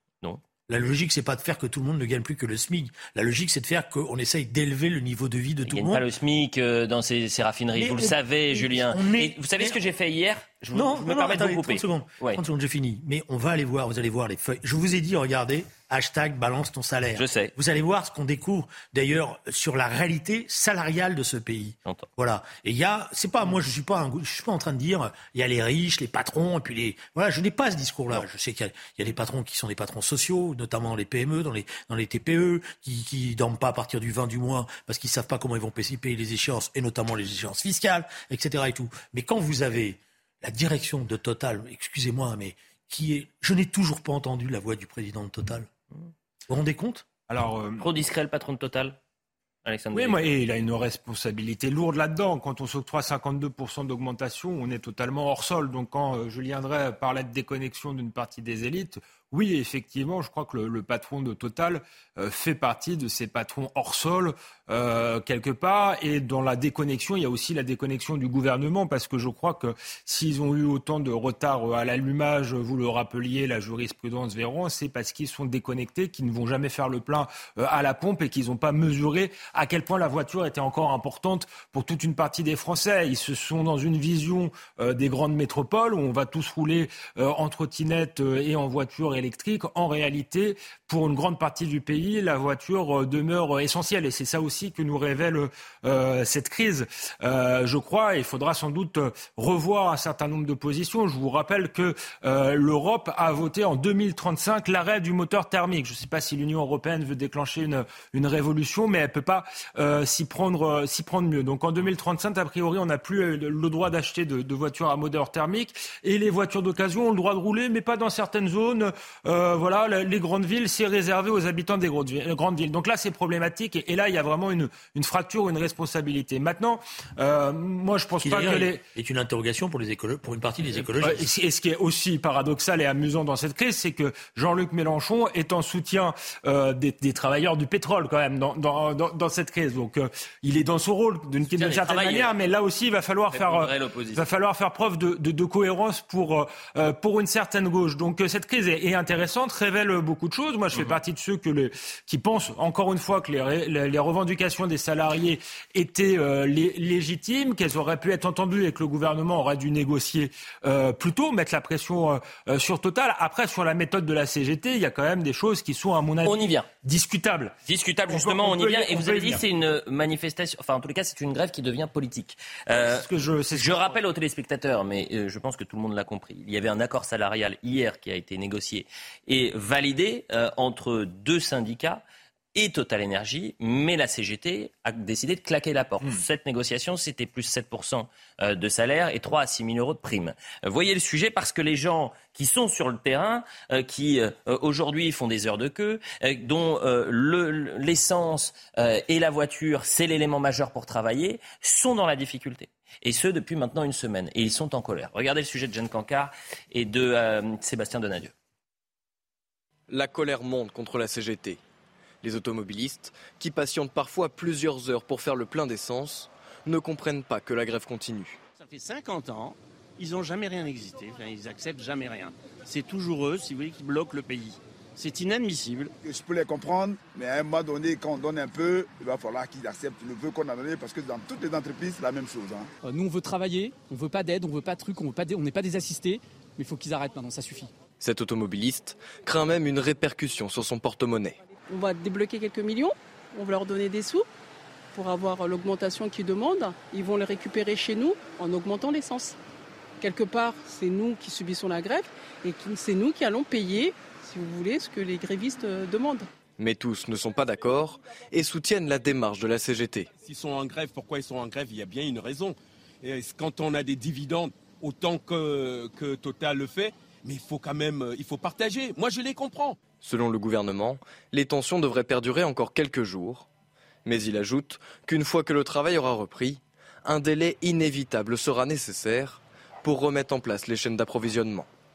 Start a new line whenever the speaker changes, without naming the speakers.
Non.
La logique, c'est pas de faire que tout le monde ne gagne plus que le SMIC. La logique, c'est de faire qu'on essaye d'élever le niveau de vie de tout le monde.
pas le SMIC euh, dans ces, raffineries, vous le savez, Julien. vous savez ce que j'ai fait hier?
Je, non, je me permets de vous couper. 30 secondes, 30 secondes, j'ai fini. Mais on va aller voir, vous allez voir les feuilles. Je vous ai dit, regardez, hashtag balance ton salaire.
Je sais.
Vous allez voir ce qu'on découvre d'ailleurs sur la réalité salariale de ce pays. Voilà. Et il y a, c'est pas, moi je suis pas, je suis pas en train de dire, il y a les riches, les patrons, et puis les, voilà, je n'ai pas ce discours-là. Je sais qu'il y, a des patrons qui sont des patrons sociaux, notamment les PME, dans les, dans les TPE, qui, qui dorment pas à partir du 20 du mois parce qu'ils savent pas comment ils vont payer les échéances, et notamment les échéances fiscales, etc. et tout. Mais quand vous avez la direction de Total, excusez-moi, mais qui est. Je n'ai toujours pas entendu la voix du président de Total. Vous vous rendez compte?
Alors, euh, Trop discret le patron de Total
Alexandre oui, moi, et il a une responsabilité lourde là-dedans. Quand on s'octroie 52% d'augmentation, on est totalement hors sol. Donc quand euh, Julien Drey parlait de déconnexion d'une partie des élites, oui, effectivement, je crois que le, patron de Total euh, fait partie de ces patrons hors sol, euh, quelque part. Et dans la déconnexion, il y a aussi la déconnexion du gouvernement, parce que je crois que s'ils ont eu autant de retard euh, à l'allumage, vous le rappeliez, la jurisprudence Véran, c'est parce qu'ils sont déconnectés, qu'ils ne vont jamais faire le plein à la pompe et qu'ils n'ont pas mesuré à quel point la voiture était encore importante pour toute une partie des Français. Ils se sont dans une vision des grandes métropoles où on va tous rouler en trottinette et en voiture électrique, en réalité, pour une grande partie du pays, la voiture euh, demeure essentielle. Et c'est ça aussi que nous révèle euh, cette crise. Euh, je crois, il faudra sans doute revoir un certain nombre de positions. Je vous rappelle que l'Europe a voté en 2035 l'arrêt du moteur thermique. Je ne sais pas si l'Union européenne veut déclencher une, révolution, mais elle ne peut pas s'y prendre, mieux. Donc en 2035, a priori, on n'a plus le droit d'acheter de, voitures à moteur thermique. Et les voitures d'occasion ont le droit de rouler, mais pas dans certaines zones. Euh, voilà, les grandes villes, c'est réservé aux habitants des grandes villes. Donc là, c'est problématique. Et, là, il y a vraiment une, fracture, une responsabilité. Maintenant, euh, moi, je pense pas que les...
est une interrogation pour, les pour une partie des écologistes.
Et ce qui est aussi paradoxal et amusant dans cette crise, c'est que Jean-Luc Mélenchon est en soutien euh, des, travailleurs du pétrole quand même dans, dans, cette crise. Donc il est dans son rôle d'une certaine manière, mais là aussi il va falloir faire va falloir faire preuve de, de, cohérence pour pour une certaine gauche. Donc cette crise est, est intéressante, révèle beaucoup de choses. Moi, je fais mhm. partie de ceux que qui pensent, encore une fois, que les, les, revendications des salariés étaient euh, légitimes, qu'elles auraient pu être entendues et que le gouvernement aurait dû négocier euh, plus tôt, mettre la pression euh, sur Total. Après, sur la méthode de la CGT, il y a quand même des choses qui sont, à mon avis,
on y vient.
discutables.
Discutable, justement, on, y vient. et vous avez dit c'est une manifestation, enfin, en tous les cas, c'est une grève qui devient politique. ce que je, je rappelle aux téléspectateurs, mais je pense que tout le monde l'a compris. Il y avait un accord salarial hier qui a été négocié et validé euh, entre deux syndicats et Total Energy, mais la CGT a décidé de claquer la porte. Hmm. Cette négociation, c'était plus 7% euh, de salaire et 3 à 6 000 euros de prime. Euh, voyez le sujet parce que les gens qui sont sur le terrain, qui aujourd'hui font des heures de queue, dont l'essence et la voiture, c'est l'élément majeur pour travailler, sont dans la difficulté. Et ce, depuis maintenant une semaine. Et ils sont en colère. Regardez le sujet de Jeanne Cancard et de Sébastien Donadieu.
La colère monte contre la CGT. Les automobilistes, qui patientent parfois plusieurs heures pour faire le plein d'essence, ne comprennent pas que la grève continue.
Ça fait 50 ans, ils n'ont jamais rien existé, ils acceptent jamais rien. C'est toujours eux, si vous voulez, qui bloquent le pays. C'est inadmissible.
Je peux les comprendre, mais à un moment donné, quand on donne un peu, il va falloir qu'ils acceptent le peu qu'on a donné, parce que dans toutes les entreprises, c'est la même chose. Hein.
Euh, nous, on veut travailler, on veut pas d'aide, on veut pas de trucs, on n'est pas des assistés, mais il faut qu'ils arrêtent maintenant, ça suffit.
Cet automobiliste craint même une répercussion sur son porte-monnaie.
On va débloquer quelques millions, on va leur donner des sous pour avoir l'augmentation qu'ils demandent. Ils vont les récupérer chez nous en augmentant l'essence. Quelque part, c'est nous qui subissons la grève et c'est nous qui allons payer, si vous voulez, ce que les grévistes euh, demandent.
Mais tous ne sont pas d'accord et soutiennent la démarche de la CGT.
S'ils sont en grève, pourquoi ils sont en grève? Il y a bien une raison. Et quand on a des dividendes autant que, que Total le fait, mais il faut quand même, euh, il faut partager. Moi, je les comprends.
Selon le gouvernement, les tensions devraient perdurer encore quelques jours. Mais il ajoute qu'une fois que le travail aura repris, un délai inévitable sera nécessaire pour remettre en place les chaînes d'approvisionnement.